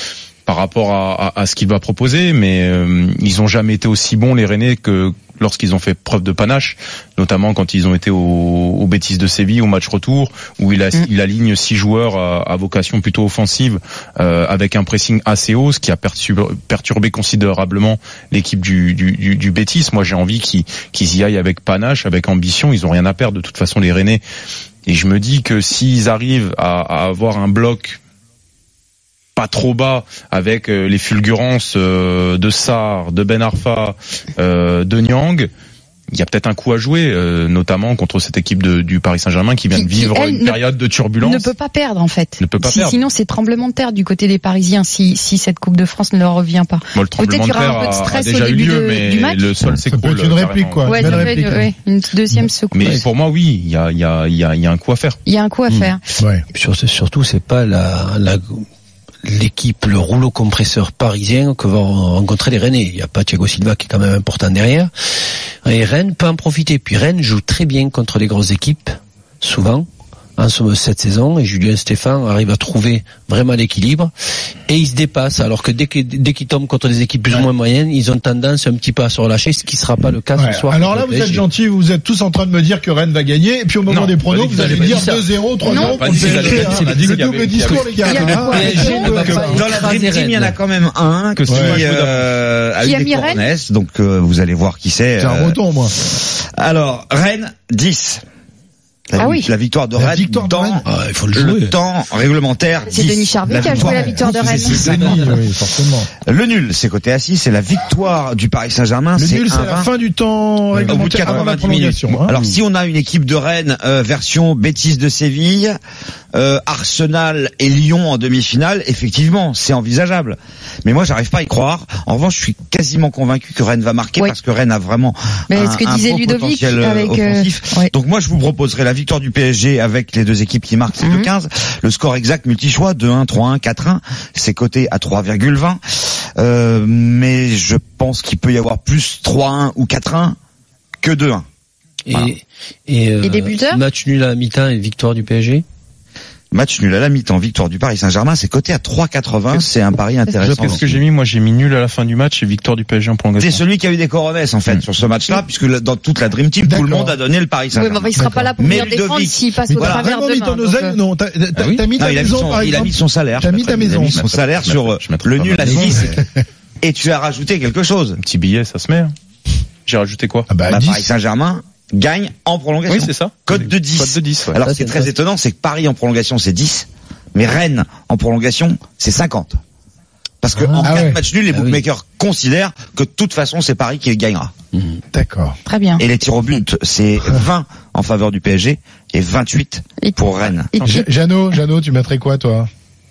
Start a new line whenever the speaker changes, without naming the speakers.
par rapport à, à- à ce qu'il va proposer, mais euh, ils ont jamais été aussi bons les Rennais que lorsqu'ils ont fait preuve de panache, notamment quand ils ont été au, au Bétis de Séville au match retour, où il, a- il aligne six joueurs à, à vocation plutôt offensive euh, avec un pressing assez haut, ce qui a perturbé, perturbé considérablement l'équipe du, du, du, du Bétis. Moi, j'ai envie qu'ils qu'ils y aillent avec panache, avec ambition. Ils ont rien à perdre de toute façon les Rennais. Et je me dis que s'ils arrivent à, à avoir un bloc pas trop bas avec euh, les fulgurances euh, de Sar, de Ben Arfa, euh, de Nyang, il y a peut-être un coup à jouer, euh, notamment contre cette équipe de, du Paris Saint-Germain qui vient
Qui-
de
qui,
vivre
elle,
une
ne-
période de turbulence.
Ne peut pas perdre en fait.
Ne peut pas
Si-
perdre.
Sinon, c'est tremblement de terre du côté des Parisiens si, si cette Coupe de France ne leur revient pas.
Bon, le
Peut-être
tremblement
il y
de
aura
terre
un peu de
a- a
stress au
déjà eu
début
lieu,
de- du
mais
match.
le sol s'écroule.
être une
carrément.
réplique, quoi.
Ouais,
Belle
ça peut
réplique,
être-
hein.
ouais, une deuxième secousse.
Mais pour moi, oui, il y a, il y, a, il y, a, il y a un coup à faire.
Il y a un coup à
Mm.
faire.
Ouais.
Sur- Surtout, c'est pas la, la- l'équipe, le rouleau compresseur parisien que vont rencontrer les Rennais. Il n'y a pas Thiago Silva qui est quand même important derrière. Et Rennes peut en profiter. Puis Rennes joue très bien contre les grosses équipes, souvent. En ce- cette saison, et Julien Stéphane arrive à trouver vraiment l'équilibre, et il se dépasse, alors que dès que- dès qu'ils tombent contre des équipes plus ou moins moyennes, ils ont tendance un petit peu à se relâcher, ce qui sera pas le cas
Ouais.
ce soir.
Alors
contre
là,
le
vous êtes
PSG.
gentils, vous êtes tous en train de me dire que Rennes va gagner, et puis au moment
Non,
des
pas
pronos,
dit
vous
que
allez
j'avais
dire
dit ça.
2-0, 3-0
Non,
contre
pas dit que j'allais
PSG.
dire ça, on a dit
C'est
qu'il y
le
avait-
double
il y avait-
discours, les gars.
Il y avait
hein.
quoi
PSG ne va
Donc,
pas
euh,
Dans la
écraser
Dream Team,
Rennes.
il y en a quand même un
Que
qui
c'est le match
euh, a
Qui
eu
a
des
mis Rennes
cornets, donc euh, vous allez voir qui c'est.
J'ai un
euh,
retour, moi.
Alors, Rennes 10.
Ah
La, vi-
oui.
la victoire de
La
Rennes
victoire de
dans
Rennes.
Ah, il faut le jouer.
le temps réglementaire.
C'est
10.
Denis Charvet
La
qui a joué
victoire.
la victoire de
C'est-
Rennes.
c'est- c'est Denis, oui, forcément.
Le nul, c'est côté assis, c'est la victoire du Paris Saint-Germain.
Le nul, c'est la
1-20.
fin du temps
Au bout de
réglementaire avant la
90 minutes.
prolongation. hein.
Alors si on a une équipe de Rennes euh, version Bétis de Séville, euh, Arsenal et Lyon en demi-finale, effectivement, c'est envisageable. Mais moi, j'arrive pas à y croire. En revanche, je suis quasiment convaincu que Rennes va marquer
Oui.
parce que Rennes a vraiment
Mais
un,
ce que
un
disait
beau
Ludovic
potentiel, euh,
avec euh,
offensif.
ouais.
Donc moi, je vous proposerai la victoire du PSG avec les deux équipes qui marquent, c'est
Mhm.
2-15. Le score exact multi-choix, 2-1, 3-1, 4-1. C'est coté à 3,20. Euh, mais je pense qu'il peut y avoir plus 3-1 ou 4-1 que 2-1.
Et,
Voilà.
et, euh,
Et des buteurs
match nul à la mi-temps et victoire du PSG.
Match nul à la mi-temps, victoire du Paris Saint-Germain, c'est coté à 3,80, c'est un pari intéressant.
Qu'est-ce que j'ai mis Moi, j'ai mis nul à la fin du match et victoire du PSG en
C'est
prolongation.
celui qui a eu des coronets en fait sur ce match-là, puisque le- dans toute la Dream Team, tout
Hmm. D'accord.
le monde a donné le
Oui,
Paris
mais
Saint-Germain.
enfin, il sera bah, pas là pour
Mais
venir défendre
Ludovic,
s'il passe au
voilà.
travers
Vraiment mis
demain.
ton
donc,
oseille
euh,
Non, t'as t'as-
Ah oui.
t'as mis
Non,
ta
il, a mis
maison,
son,
par
il a
exemple.
mis son salaire.
T'as mis ta
Il a
maison.
mis son salaire
Je mettrai-
sur
je mettrai
le
pas
nul
ma
à
maison,
10.
mais
Et tu as rajouté quelque chose.
Un petit billet, ça se met. hein. J'ai rajouté quoi
Ah bah,
Bah,
10.
Paris Saint-Germain gagne en prolongation.
Oui, c'est ça.
Cote de 10.
Cote de 10, ouais.
Alors,
Ça,
ce qui est
c'est
très
ça.
étonnant, c'est que Paris en prolongation, c'est 10, mais Rennes en prolongation, c'est 50. Parce que en
Ah
cas de
ouais.
match nul, les
Ah oui.
bookmakers considèrent que de toute façon, c'est Paris qui gagnera.
D'accord.
Très bien.
Et les tirs au but, c'est
Ah
20 en faveur du PSG et 28
Et-
pour Rennes.
Et puis,
Ja- Jeannot, Jeannot, tu mettrais quoi, toi